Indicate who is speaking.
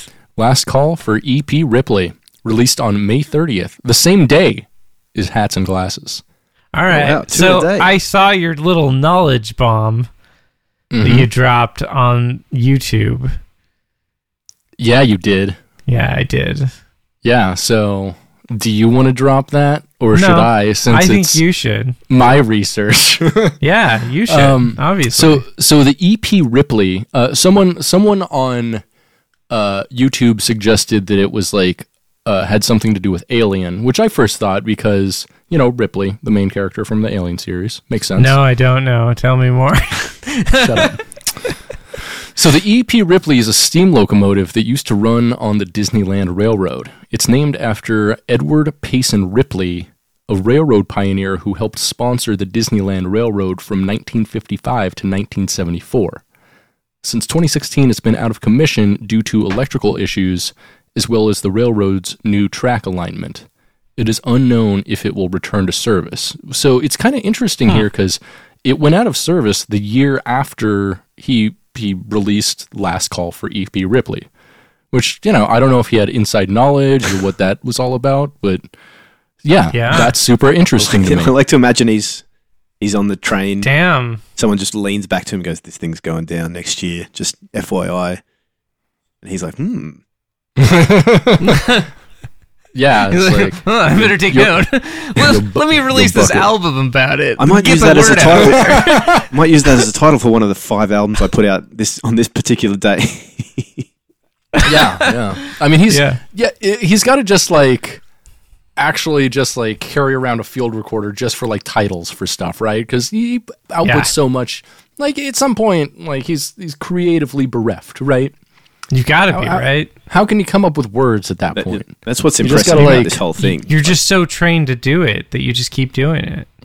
Speaker 1: last call for EP Ripley, released on May thirtieth, the same day is Hats and Glasses.
Speaker 2: all right.
Speaker 3: wow, two
Speaker 2: so
Speaker 3: a day.
Speaker 2: I saw your little knowledge bomb that you dropped on YouTube.
Speaker 1: Yeah, you did.
Speaker 2: Yeah, I did.
Speaker 1: Yeah. So. Do you want to drop that, or should
Speaker 2: No,
Speaker 1: I? Since
Speaker 2: I think
Speaker 1: it's
Speaker 2: you should.
Speaker 1: my research.
Speaker 2: Yeah, you should.
Speaker 1: Um,
Speaker 2: obviously.
Speaker 1: so so the EP Ripley, uh, someone someone on uh, YouTube suggested that it was like uh, had something to do with Alien, which I first thought because you know Ripley, the main character from the Alien series, makes sense.
Speaker 2: no, I don't know. Tell me more.
Speaker 1: Shut up. So the EP Ripley is a steam locomotive that used to run on the Disneyland Railroad. It's named after Edward Payson Ripley, a railroad pioneer who helped sponsor the Disneyland Railroad from 1955 to 1974. Since 2016, it's been out of commission due to electrical issues as well as the railroad's new track alignment. It is unknown if it will return to service. So it's kind of interesting here 'cause here because it went out of service the year after he he released Last Call for E.P. Ripley, which you know I don't know if he had inside knowledge or what that was all about, but yeah,
Speaker 2: Yeah.
Speaker 1: that's super interesting to me.
Speaker 3: I like to imagine he's he's on the train.
Speaker 2: Damn.
Speaker 3: Someone just leans back to him, and goes, "This thing's going down next year." Just FYI, and he's like, "Hmm."
Speaker 1: Yeah, it's like
Speaker 2: Huh, I better take
Speaker 1: Your-
Speaker 2: note. let,
Speaker 1: bu-
Speaker 2: let me
Speaker 1: your
Speaker 2: release this
Speaker 1: bucket.
Speaker 2: album about it.
Speaker 3: I might
Speaker 2: Get
Speaker 3: use
Speaker 2: the
Speaker 3: that as a
Speaker 2: word out.
Speaker 3: title. I might use that as a title for one of the five albums I put out this on this particular day.
Speaker 1: yeah, yeah. I mean, he's
Speaker 2: Yeah.
Speaker 1: yeah, i he's got to just like actually just like carry around a field recorder just for like titles for stuff, right? Because he outputs
Speaker 2: Yeah.
Speaker 1: so much. Like at some point, like he's he's creatively bereft, right?
Speaker 2: You gotta be
Speaker 1: how-
Speaker 2: right.
Speaker 1: How can you come up with words at that point?
Speaker 3: That's what's
Speaker 1: just
Speaker 3: impressive
Speaker 1: gotta,
Speaker 3: about
Speaker 1: like,
Speaker 3: this whole thing.
Speaker 2: You're just so trained to do it that you just keep doing it.